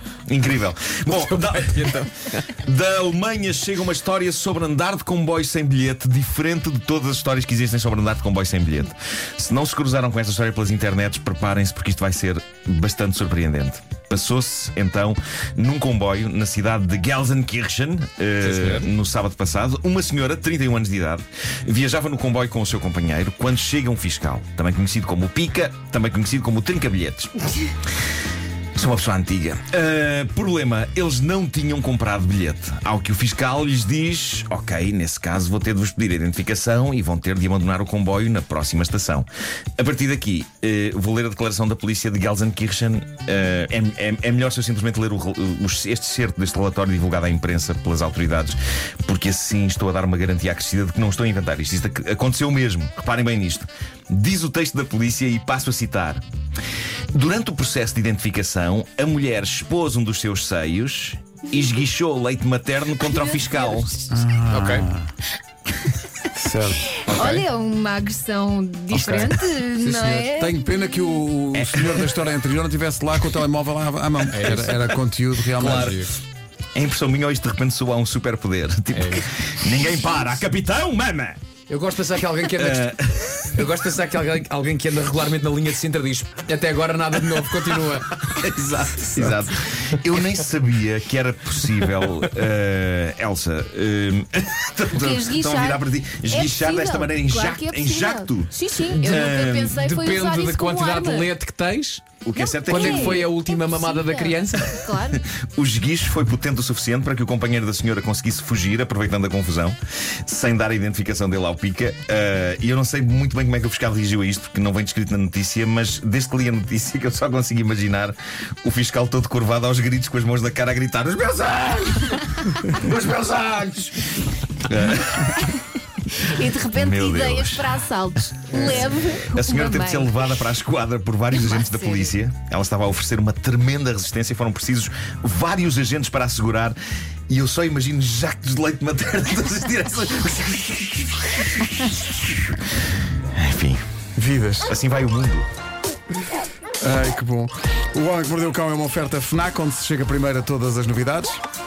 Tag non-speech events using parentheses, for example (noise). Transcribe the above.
Incrível. Bom, da, da Alemanha chega uma história sobre andar de comboio sem bilhete, diferente de todas as histórias que existem sobre andar de comboio sem bilhete. Se não se cruzaram com esta história pelas internets, preparem-se porque isto vai ser bastante surpreendente. Passou-se então num comboio na cidade de Gelsenkirchen, eh, no sábado passado. Uma senhora, de 31 anos de idade, viajava no comboio com o seu companheiro quando chega um fiscal, também conhecido como o Pica, também conhecido como o Trinca-Bilhetes. Sou uma pessoa antiga. Ah, problema, eles não tinham comprado bilhete. Ao que o fiscal lhes diz: Ok, nesse caso vou ter de vos pedir a identificação e vão ter de abandonar o comboio na próxima estação. A partir daqui, eh, vou ler a declaração da polícia de Gelsenkirchen. Ah, é, é- é melhor se eu simplesmente ler o rel- os- este certo deste relatório divulgado à imprensa pelas autoridades, porque assim estou a dar uma garantia acrescida de que não estou a inventar isto. Isto ac- aconteceu mesmo. Reparem bem nisto. Diz o texto da polícia e passo a citar. Durante o processo de identificação, a mulher expôs um dos seus seios e esguichou o leite materno contra o fiscal. Ok. Certo. Olha, é uma agressão diferente, não é? Tenho pena que o, o senhor da história anterior não estivesse lá com o telemóvel à, à mão. Era, era conteúdo realmente. É impressão minha, ou isto de repente soa a um superpoder. (laughs) Tipo, que ninguém para, a capitão, mama! Eu gosto de pensar que alguém que anda. (laughs) Eu gosto de pensar que alguém, alguém que anda regularmente na linha de Sintra diz até agora nada de novo, continua. Exato, exato. Eu nem sabia que era possível, eh, Elsa. eh, (laughs) estão- Porque estão- Estão a virar para ti. é Esguichar desta possível. maneira em, Claro jac- que é em possível. jacto. Sim, sim. Eu nunca pensei foi usar Depende isso da como quantidade de arma. leite que tens. O que é certo é Quando que. é que foi a última É mamada da possível. criança? Claro. O esguicho foi potente o suficiente para que o companheiro da senhora conseguisse fugir, aproveitando a confusão, sem dar a identificação dele ao pica. Ah, E eu não sei muito bem como é que o fiscal reagiu a isto, porque não vem descrito na notícia, mas desde que li a notícia (laughs) que eu só consigo imaginar o fiscal todo curvado aos gritos com as mãos da cara a gritar: Os meus olhos! Os meus olhos! E de repente Meu ideias Deus. para assaltos. Leve. A senhora uma teve de ser mãe. levada para a esquadra por vários agentes da sério? polícia. Ela estava a oferecer uma tremenda resistência e foram precisos vários agentes para assegurar. E eu só imagino jactos de leite materno (laughs) em todas as direções. Enfim, Vidas. assim vai o mundo. Ai, que bom. O Homem que Mordeu o Cão é uma oferta FNAC, onde se chega primeiro a todas as novidades.